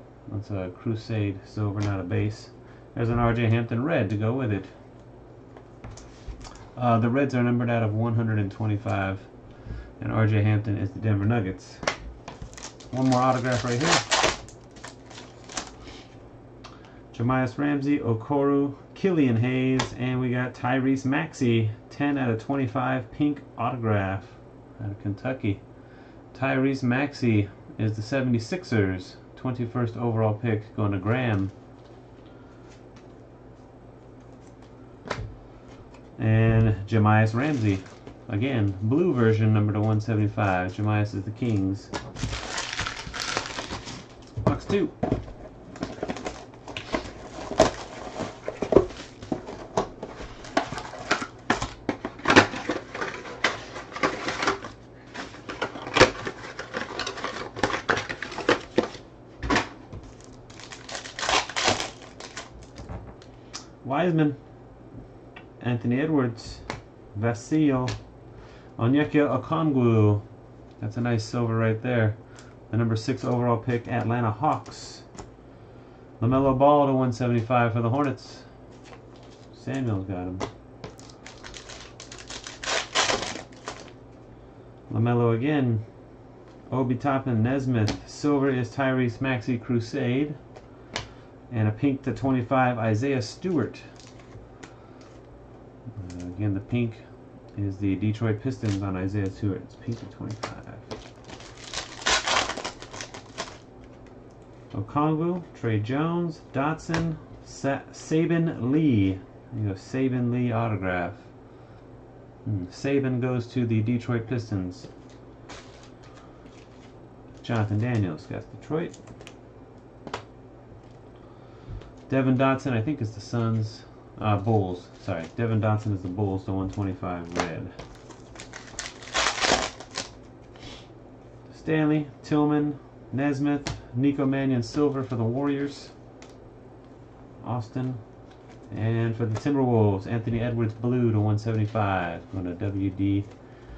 That's a Crusade silver, not a base. There's an RJ Hampton red to go with it. Uh, the Reds are numbered out of 125. And RJ Hampton is the Denver Nuggets. One more autograph right here. Jahmi'us Ramsey, Okoro, Killian Hayes, and we got Tyrese Maxey, 10 out of 25 pink autograph out of Kentucky. Tyrese Maxey is the 76ers, 21st overall pick, going to Graham. And Jahmi'us Ramsey, again, blue version, number to 175. Jahmi'us is the Kings. Box two. Wiseman, Anthony Edwards, Vassell, Onyeka Okongwu. That's a nice silver right there. The number six overall pick, Atlanta Hawks. LaMelo Ball to 175 for the Hornets. Samuel's got him. LaMelo again. Obi Toppin, Nesmith. Silver is Tyrese Maxey Crusade. And a pink to 25, Isaiah Stewart. Uh, again, the pink is the Detroit Pistons on Isaiah Stewart. It's pink to 25. Okongwu, Tre Jones, Dotson, Sa Saben Lee. You go Saben Lee autograph. Hmm. Saben goes to the Detroit Pistons. Jonathan Daniels got Detroit. Devin Dotson, I think, is the Suns. Uh, Bulls. Sorry. Devin Dotson is the Bulls, the 125 red. Stanley, Tillman, Nesmith, Nico Mannion silver for the Warriors. Austin. And for the Timberwolves, Anthony Edwards blue to 175. Going to WD.